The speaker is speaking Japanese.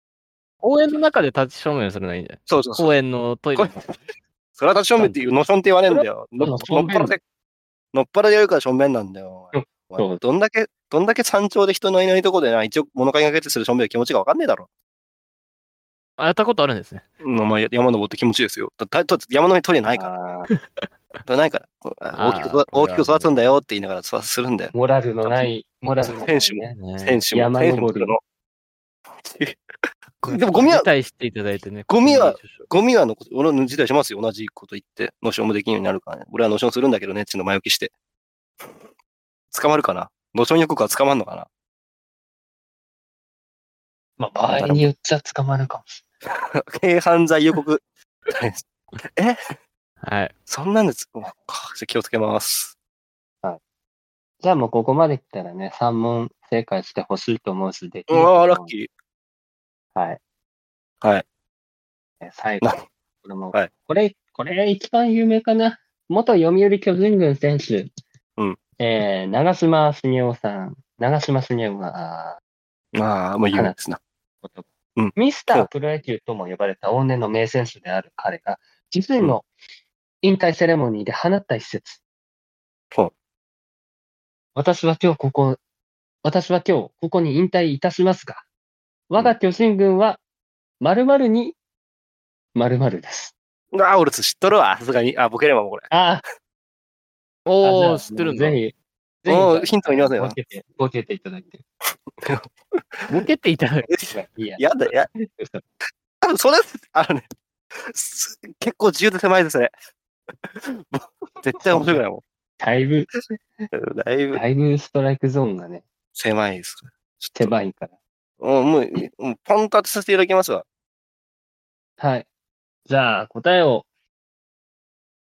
公園の中で立ち正面するのはいいんじゃないそうそうそう。公園のトイレの。それは立ちション弁っていうノションって言わねえんだよ。のれのっそれはぱらで、のっぱらでやるからション弁なんだよ。お前お前そうどんだけ、どんだけ山頂で人のいないとこでな、一応物陰がけてするション弁の気持ちがわかんねえだろ。あ、やったことあるんですね。うん、お前山登って気持ちいいですよ。だだだって山の上にトイレないから。ああ、トイレないから。こうあ大きく育、こ大れきはく育つんだよって言いながら育するんだよ。モラルのない、モラルのない、ね。選手ね選手も、山選手も登りの。でもゴミは理、解していただいてね。ゴミ国は民栄誉賞、ゴミは残す俺の辞退しますよ。同じこと言って、ノションもできるようになるからね。俺はノションするんだけどねっていうの前置きして。捕まるかなノション予告は捕まんのかなまあ、場合によっちゃ捕まるかもし軽犯罪予告。はい。そんなんです。うわじゃあ気をつけます。れない。じゃあもうここまで来たらね、3問正解してほしいと思うし、できうるとわ思あ、うラッキー。はい。はい。え最後な。これも、はいこれ、これ一番有名かな。元読売巨人軍選手。うん。えー、長嶋茂雄さん。長嶋茂雄が、あまあ、もう言うんですな。ーことうんミスタそーうプロ野球とも呼ばれた往年の名選手である彼が、自身の引退セレモニーで放った一節。そう私は今日ここ、私は今日ここに引退いたしますが、我が巨人軍は〇〇に〇〇です。うわあ、俺知っとるわ。さすがに。あ、ボケればもうこれ。ああ、おあー、知ってるんじゃだあ。ぜひ、ぜひおーヒントいりませんよボケて、ボケていただいて。ボケていただいて。いや、 やだ、や、多分それ、あのね、す結構自由で狭いです ね。もう絶対面白くないもん。だいぶ、だいぶだいぶストライクゾーンがね、狭いです。狭いから。うん、もう、うんポンと当てさせていただきますわ。はい。じゃあ、答えを、